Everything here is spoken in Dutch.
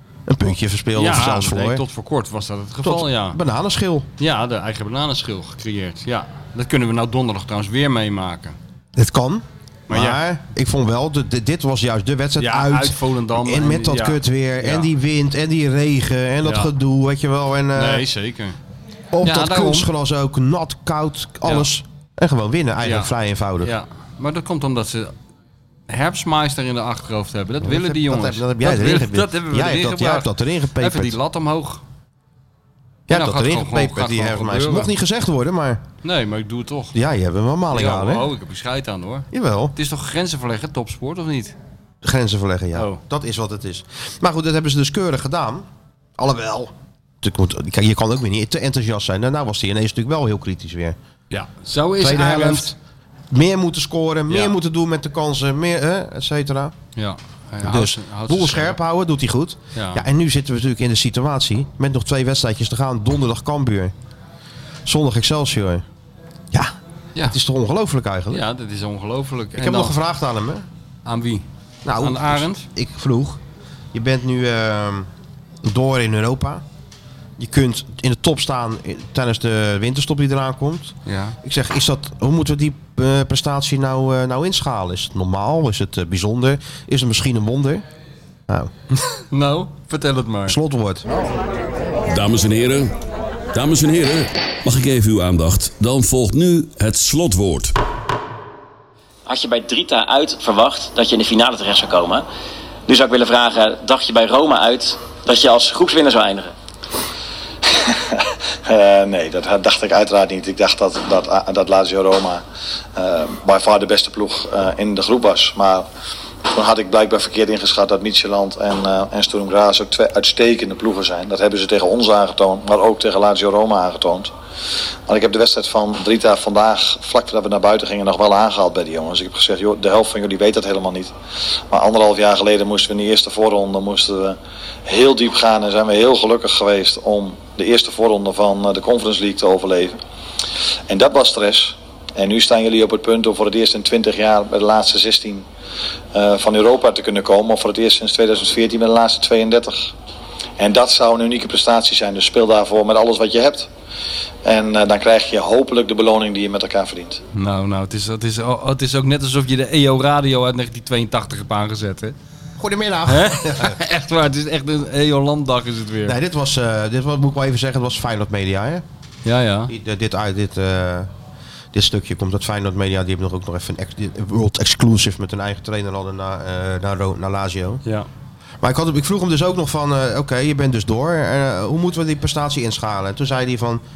Een puntje verspeeld of ja, zelfs nee, verloren. tot voor kort was dat het geval, Tot ja. bananenschil. Ja, de eigen bananenschil gecreëerd, ja. Dat kunnen we nou donderdag trouwens weer meemaken. Het kan. Maar, Maar ja. ik vond wel, de, de- dit was juist de wedstrijd Ja, uit. uit Volendam. En met dat Ja. kut weer. Ja. En die wind. En die regen. En dat Ja. gedoe, weet je wel. En eh, Nee, zeker. op Ja, dat daarom. kunstgras ook. Nat, koud, alles. En gewoon winnen. Eigenlijk Ja. vrij eenvoudig. Ja. Maar dat komt omdat ze Herbstmeister in de achterhoofd hebben. Dat willen die Dat jongens. heb, dat heb jij dat, erin wil- gepikt. dat hebben we jij erin hebt dat, jij hebt gebracht. dat erin gepeperd. Even die lat omhoog. Jij En hebt dan dat gaat erin het gewoon- gepeperd, gaat die gewoon herfstmeisje. gebeuren. Mocht niet gezegd worden, maar Nee, maar ik doe het toch. ja, je hebt hem wel maling Ja, aan, hè? oh, ik heb er scheid aan hoor. Jawel. Het is toch grenzen verleggen, topsport of niet? De Grenzen verleggen, ja. Oh. Dat is wat het is. Maar goed, dat hebben ze dus keurig gedaan. Alhoewel. natuurlijk moet- Kijk, je kan ook weer niet te enthousiast zijn. Daarna was hij ineens natuurlijk wel heel kritisch weer. Ja. Zo is Tweede Arendt. helft. Meer moeten scoren, meer Ja. moeten doen met de kansen, meer, hè, et cetera. Ja. Hij houdt Dus zijn- houdt boel zijn scherp houden, doet hij goed. Ja. Ja. en nu zitten we natuurlijk in de situatie met nog twee wedstrijdjes te gaan. Donderdag Cambuur, zondag Excelsior. Ja, Ja. het is toch ongelooflijk eigenlijk? Ja, dat is ongelooflijk. Ik heb nog gevraagd aan hem. Hè? Aan wie? Nou, Aan Arend? ik vroeg, je bent nu ehm, door in Europa. Je kunt in de top staan in- tijdens de winterstop die eraan komt. Ja. Ik zeg, is dat, hoe moeten we die eh, prestatie nou, eh, nou inschalen? Is het normaal? Is het eh, bijzonder? Is het misschien een wonder? Nou, Nou, vertel het maar. slotwoord. Dames en heren, dames en heren, mag ik even uw aandacht? Dan volgt nu het slotwoord. Had je bij Drita uit verwacht dat je in de finale terecht zou komen? Nu zou ik willen vragen, dacht je bij Roma uit dat je als groepswinnaar zou eindigen? Eh, nee, dat dacht ik uiteraard niet. Ik dacht dat, dat, eh, dat Lazio Roma eh by far de beste ploeg eh, in de groep was. Maar toen had ik blijkbaar verkeerd ingeschat dat Midtjylland en, eh en Sturm Graz ook twee uitstekende ploegen zijn. Dat hebben ze tegen ons aangetoond, maar ook tegen Lazio Roma aangetoond. Maar ik heb de wedstrijd van Drita vandaag, vlak voordat we naar buiten gingen, nog wel aangehaald bij die jongens. Ik heb gezegd, joh, de helft van jullie weet dat helemaal niet. Maar anderhalf jaar geleden moesten we in de eerste voorronde moesten we heel diep gaan. En zijn we heel gelukkig geweest om de eerste voorronde van eh, de Conference League te overleven. En dat was stress. En nu staan jullie op het punt om voor het eerst in 20 jaar bij de laatste 16 eh, van Europa te kunnen komen. Of voor het eerst sinds 2014 bij de laatste 32. En dat zou een unieke prestatie zijn. Dus speel daarvoor met alles wat je hebt. En eh, dan krijg je hopelijk de beloning die je met elkaar verdient. Nou, nou, het is, het, is, oh, het is ook net alsof je de EO Radio uit 1982 hebt aangezet, hè? Goedemiddag. echt waar, het is echt een EO Landdag is het weer. Nee, dit was, eh, dit was, moet ik wel even zeggen, het was Feyenoord Media. Hè? Ja, ja. Die- de- dit, uit- dit, eh, dit stukje komt uit Feyenoord Media. Die hebben nog ook nog even een ex- die- een world exclusive met hun eigen trainer hadden naar, eh, naar, Ro- naar Lazio. Ja. Maar ik, had, hem- ik vroeg hem dus ook nog van, eh, oké, je bent dus door. Eh, hoe moeten we die prestatie inschalen? En toen zei hij van,